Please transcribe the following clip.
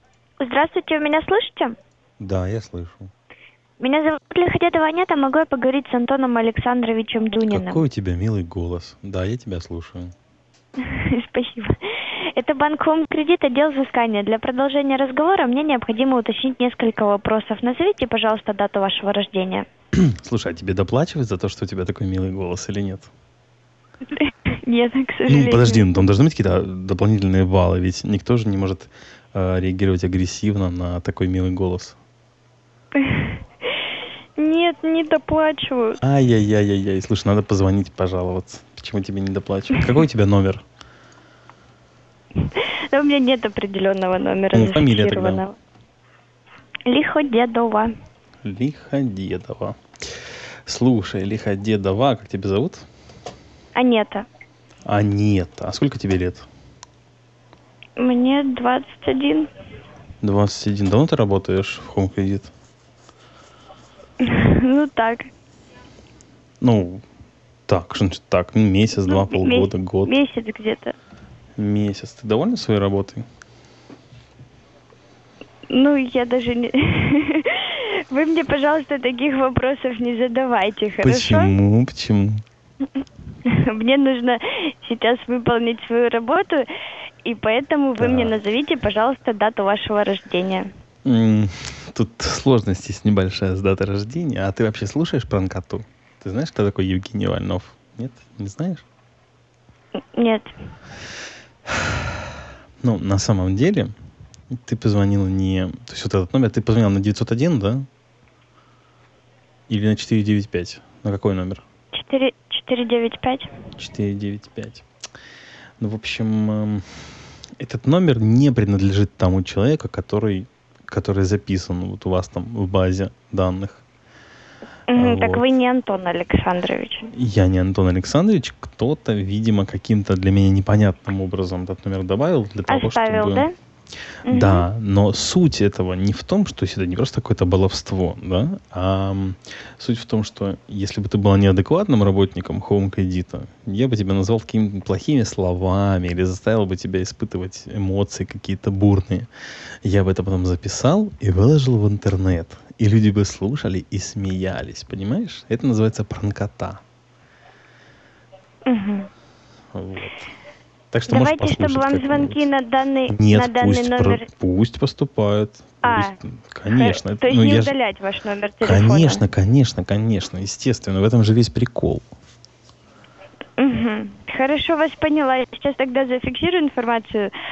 Здравствуйте, вы меня слышите? Да, я слышу. Меня зовут Лиходетова Анета, могу я поговорить с Антоном Александровичем Дуниным? Какой у тебя милый голос. Да, я тебя слушаю. Спасибо. Это банк Хоум Кредит, отдел взыскания. Для продолжения разговора мне необходимо уточнить несколько вопросов. Назовите, пожалуйста, дату вашего рождения. Слушай, а тебе доплачивают за то, что у тебя такой милый голос или нет? Нет, к сожалению. Ну, подожди, ну там должны быть какие-то дополнительные баллы, ведь никто же не может э, реагировать агрессивно на такой милый голос. Нет, не доплачивают. Ай-яй-яй-яй-яй, слушай, надо позвонить, пожаловаться. Почему тебе не доплачивают? Какой у тебя номер? Да у меня нет определенного номера Ну, фамилия тогда. зафиксированного. Лиходедова. Лиходедова. Слушай, Лиходедова, как тебя зовут? Анета. А нет, а сколько тебе лет? Мне 21. 21. Давно ты работаешь в Home Credit? Ну так. Ну, так, что значит так, ну, месяц, Ну, два, м- полгода, год, Месяц где-то. месяц. Ты довольна своей работой? Ну, я даже не... Вы мне, пожалуйста, таких вопросов не задавайте, хорошо? Почему? Почему? Мне нужно сейчас выполнить свою работу, и поэтому вы мне Так. назовите, пожалуйста, дату вашего рождения. М, Тут сложность есть небольшая с датой рождения. А ты вообще слушаешь пранкоту? Ты знаешь, кто такой Евгений Вольнов? Нет? Не знаешь? Нет. Ну, на самом деле, ты позвонила не... То есть вот этот номер, ты позвонила на 901, да? Или на 495? На какой номер? 4, 495? 495. Ну, в общем, эм, этот номер не принадлежит тому человеку, который, который записан вот у вас там в базе данных. Мгм, Так А Вот. вы не Антон Александрович. Я не Антон Александрович, кто-то, видимо, каким-то для меня непонятным образом этот номер добавил для того, Оставил, чтобы... да? Мгм. А Да, но суть этого не в том, что это не просто какое-то баловство, да, а м, суть в том, что если бы ты была неадекватным работником Home Кредита, я бы тебя назвал какими-то плохими словами или заставил бы тебя испытывать эмоции какие-то бурные. Я бы это потом записал и выложил в интернет. И люди бы слушали и смеялись, понимаешь? Это называется пранкота. Мгм. Вот. Так что можешь Давайте, чтобы послушать вам как-нибудь. звонки на данный, Нет, на данный пусть, про- номер... пусть поступают. А, Пусть- конечно. То есть Ну, не я ж- удалять ваш номер телефона? Конечно, конечно, конечно, естественно. В этом же весь прикол. Мгм. Хорошо, вас поняла. Я сейчас тогда зафиксирую информацию.